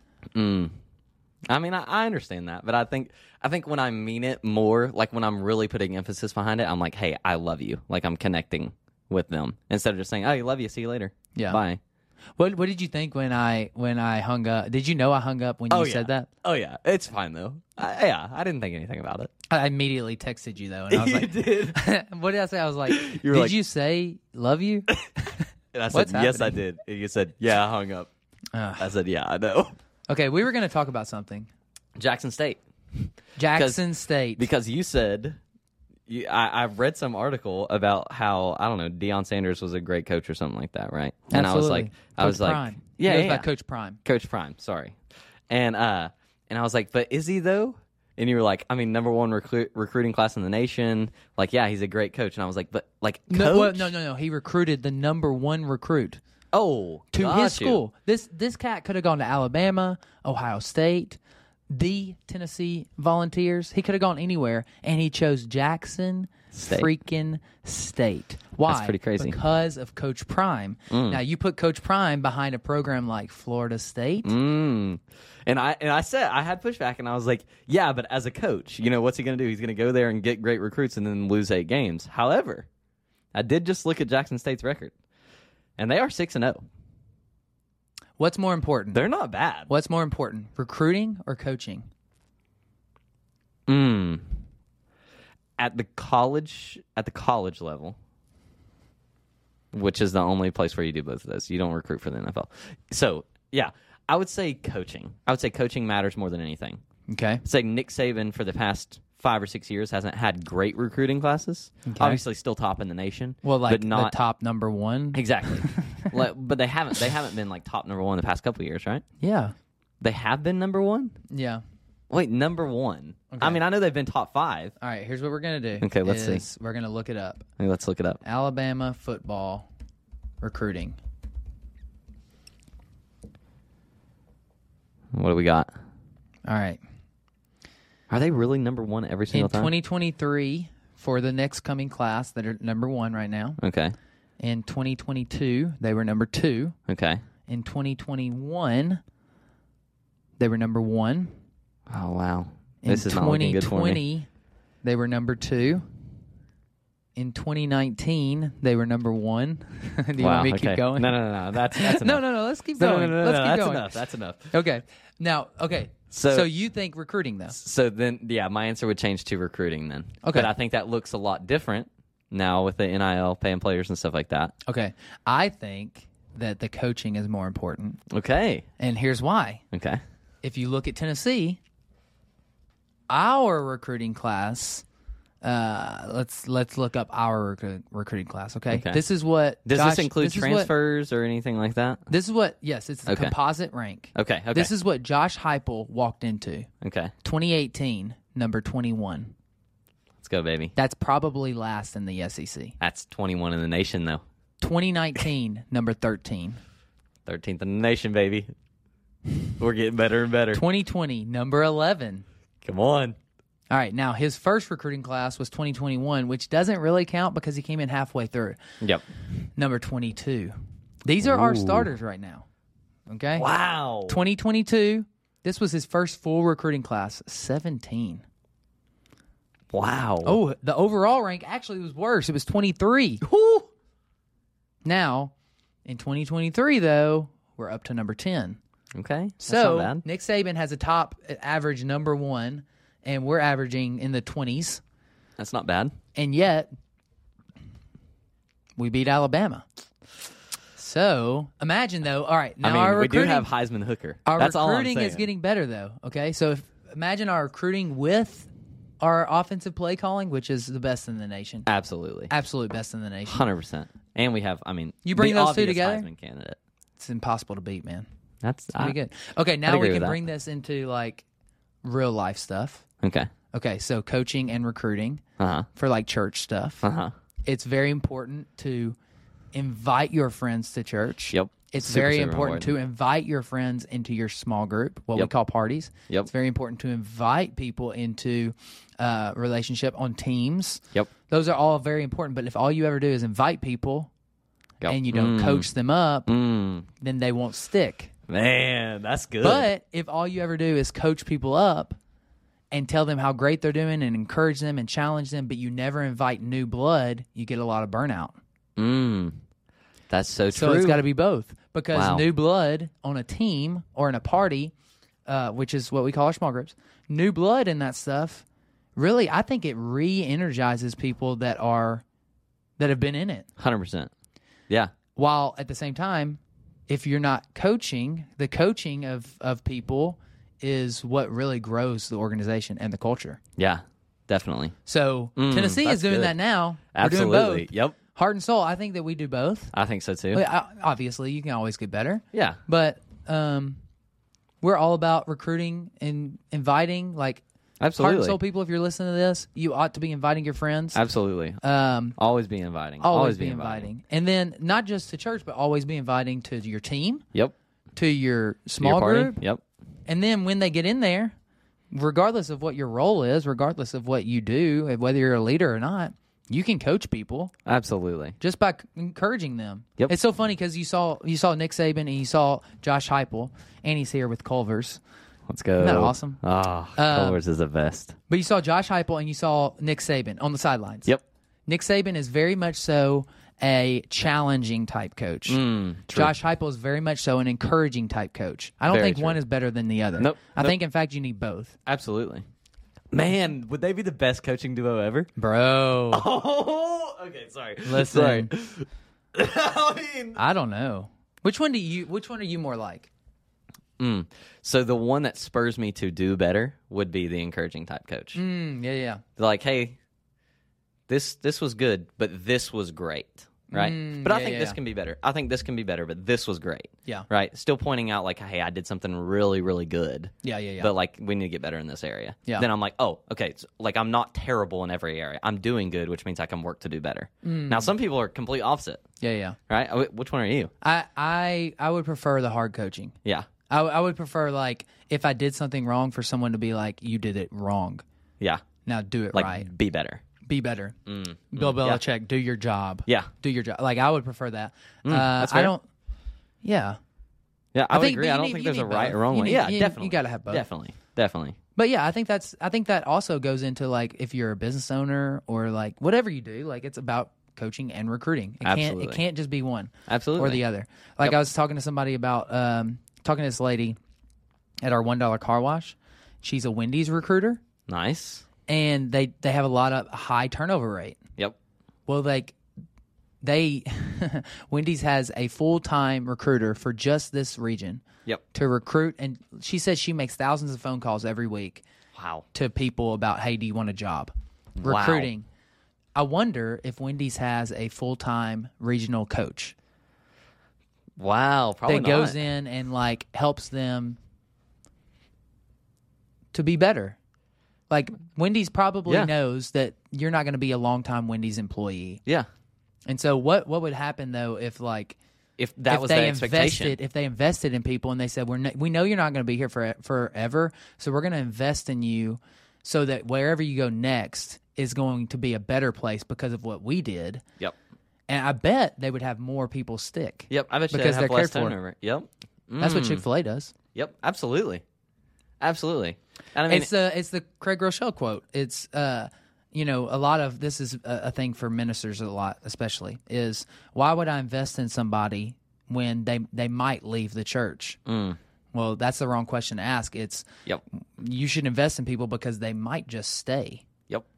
I mean, I, I understand that, but I think I think when I mean it more, like when I'm really putting emphasis behind it, I'm like, hey, I love you. Like I'm connecting with them instead of just saying, hey, love you. See you later. Yeah. Bye. What What did you think when I when I hung up? Did you know I hung up when you Oh, yeah. said that? Oh yeah, it's fine though. I, yeah, I didn't think anything about it. I immediately texted you though, and I was You like, did. "What did I say?" I was like, were "Did like- you say love you?" And I said, What's yes, I happening? did. And you said, yeah, I hung up. Ugh. I said, yeah, I know. okay, we were going to talk about something. Jackson State. Jackson State. Because you said, you, I, I read some article about how, I don't know, Deion Sanders was a great coach or something like that, right? And I was like, Absolutely. I Coach was like, Prime. yeah, He goes yeah, by yeah. Coach. Coach Prime. Prime, sorry. And, uh, and I was like, but is he though? And you were like, I mean, number one recru- recruiting class in the nation. Like, yeah, he's a great coach. And I was like, but like, coach? No, well, no, no, no. He recruited the number one recruit. Oh, to got his you. school. This this cat could have gone to Alabama, Ohio State, the Tennessee Volunteers. He could have gone anywhere, and he chose Jackson State. freaking State. Why? pretty crazy. Mm. Because of Coach Prime. Now you put Coach Prime behind a program like Florida State. Mm. And I and I said I had pushback, and I was like, "Yeah, but as a coach, you know what's he going to do? He's going to go there and get great recruits, and then lose eight games." However, I did just look at Jackson State's record, and they are six and zero. What's more important? They're not bad. What's more important, recruiting or coaching? Mm. At the college at the college level, which is the only place where you do both of those. You don't recruit for the NFL. So yeah, I would say coaching. I would say coaching matters more than anything. Okay. It's like Nick Saban for the past five or six years hasn't had great recruiting classes. Obviously, still top in the nation. Well, like but not the top number one. exactly. like, but they haven't they haven't been like top number one the past couple of years, right? Yeah. They have been number one. Yeah. Wait, number one. I Okay. mean, I know they've been top five. All right. Here's what we're gonna do. Okay, let's see. is We're gonna look it up. Hey, let's look it up. Alabama football recruiting. What do we got? All right. Are they really number one every In single time? 2023, for the next coming class that are number one right now. okay. In 2022, they were number two. Okay. In 2021, they were number one. Oh wow. In this is not looking good for me. 2020, they were number two. In 2019, they were number one. Do you wow. want me to okay. keep going? No, no, no, no. That's that's no, enough. no, no. Let's keep No, no, going. no, no, let's no, keep that's going. enough. That's enough. Okay. Now, okay. So- so you think recruiting though? So then, yeah, my answer would change to recruiting then. Okay. But I think that looks a lot different now with the NIL paying players and stuff like that. Okay. I think that the coaching is more important. Okay. And here's why. Okay. If you look at Tennessee, our recruiting class uh let's let's look up our recru- recruiting class okay, Okay. this is what Does Josh- this include is what- transfers or anything like that? this is what yes it's the Okay. composite rank Okay. Okay. this is what josh heipel walked into okay. 2018 number 21 Let's go, baby. that's probably last in the E sec That's 21 in the nation, though. 2019 number 13 13th in the nation, baby. We're getting better and better. 2020 number 11 Come on. All right, now his first recruiting class was 2021, which doesn't really count because he came in halfway through. Yep. Number 22. These are our Ooh. starters right now. Okay? Wow. 2022, this was his first full recruiting class, 17. Wow. Oh, the overall rank actually was worse. It was 23. Whew. Now, in 2023 though, we're up to number 10. Okay. That's not So, bad. Nick Saban has a top average number 1 and we're averaging in the 20s. That's not bad. And yet, we beat Alabama. So imagine though. All right, now I mean, our we do recruiting, have Heisman Hooker. our That's all I'm recruiting is saying. getting better though. Okay, so if imagine our recruiting with our offensive play calling, which is the best in the nation, absolutely. absolute best in the nation. Hundred percent. And we have, I mean, You bring the those two obvious together? Heisman candidate. It's impossible to beat, man. That's Pretty I- good. Okay, now agree we with can that. bring this into like real life stuff. ah, Okay. Okay, so coaching and recruiting Uh huh. for like church stuff. Uh huh. it's very important to invite your friends to church. Yep. It's Super, very super important to important. invite your friends into your small group, what we Yep. call parties. Yep. It's very important to invite people into uh, relationship on teams. Yep. Those are all very important. But if all you ever do is invite people Yep. and you don't Mm. coach them up, Mm. then they won't stick. Man, that's good. But if all you ever do is coach people up and tell them how great they're doing and encourage them and challenge them, but you never invite new blood, you get a lot of burnout. mm. That's so So true. it's got to be both because Wow. new blood on a team or in a party, uh, which is what we call our small groups, new blood in that stuff. Really, I think it re-energizes people that are that have been in it. Hundred percent. Yeah. While at the same time, if you're not coaching, the coaching of of people is what really grows the organization and the culture. Yeah. Definitely. So Mm, Tennessee that's is doing good. that now. We're Absolutely. doing both. Yep. Heart and soul. I think that we do both. I think so too. But, uh, Obviously, you can always get better. yeah. but um, we're all about recruiting and inviting. Like Heart and Absolutely. soul people, if you're listening to this, you ought to be inviting your friends. Absolutely. Um, Always be inviting. always, be inviting. and then not just to church, but always be inviting to your team, Yep. to your To your small party. group, Yep. and then when they get in there, regardless of what your role is, regardless of what you do, and whether you're a leader or not, you can coach people Absolutely. just by c- encouraging them. Yep. It's so funny because you saw you saw Nick Saban and you saw Josh Heupel, and he's here with Culver's. Let's go. that awesome? Ah, Um, Culver's is the best. But you saw Josh Heupel and you saw Nick Saban on the sidelines. Yep. Nick Saban is very much so a challenging type coach. Mm, Josh Heupel is very much so an encouraging type coach. I don't Very think true. one is better than the other. Nope, I nope. think in fact you need both, Absolutely. Man, would they be the best coaching duo ever? bro. Oh, okay. Sorry. Listen. Sorry. I mean, I don't know. Which one do you? Which one are you more like? so the one that spurs me to do better would be the encouraging type coach. Mm, yeah, yeah. like, hey, this this was good, but this was great, right? Mm, but I yeah, think yeah, this yeah. can be better. I think this can be better, but this was great. Yeah. Right? Still pointing out like, hey, I did something really, really good. Yeah, yeah, yeah. But like, we need to get better in this area. Yeah. Then I'm like, oh, okay. So, like, I'm not terrible in every area. I'm doing good, which means I can work to do better. Mm. Now, some people are complete opposite, Yeah, yeah. right? Uh, wh- Which one are you? I, I, I would prefer the hard coaching. Yeah. I, w- I would prefer like if I did something wrong for someone to be like, "You did it wrong. Yeah. Now do it Like, right. be better. Be better." Bill Belichick, do your job. Yeah. Mm, do your job. Like I would prefer that. uh, that's I fair. don't. Yeah, Yeah, I, would think- but agree. you I don't need- think you there's a need right both. or wrong You way. need- yeah, you- you definitely. gotta have both. Definitely. Definitely. but yeah, I think that's. I think that also goes into like if you're a business owner or like whatever you do. Like it's about coaching and recruiting. It can't. Absolutely. It can't just be one. Absolutely. or the other. Like I was talking to somebody about um, talking to this lady at our one dollar car wash. She's a Wendy's recruiter, Nice. and they they have a lot of high turnover rate. Yep. Well, like they Wendy's has a full time recruiter for just this region Yep. to recruit, and she says she makes thousands of phone calls every week Wow. to people about hey, do you want a job? Recruiting. I wonder if Wendy's has a full time regional coach. Wow. Probably that goes not. in and like helps them to be better. Like Wendy's probably Yeah. knows that you're not going to be a longtime Wendy's employee, Yeah. and so what what would happen though if like If that if was the they expectation. invested if they invested in people and they said we're no, we know you're not going to be here for forever, so we're going to invest in you so that wherever you go next is going to be a better place because of what we did, Yep. and I bet they would have more people stick. Yep. I bet you because Because have they're less cared for. turnover. Yep. That's Mm. what Chick Fil A does. Yep. Absolutely. Absolutely. And I mean, it's the it's the Craig Rochelle quote. It's uh, you know, a lot of this is a, a thing for ministers a lot, especially is why would I invest in somebody when they they might leave the church? Mm. Well, that's the wrong question to ask. It's yep. you should invest in people because they might just stay, Yep.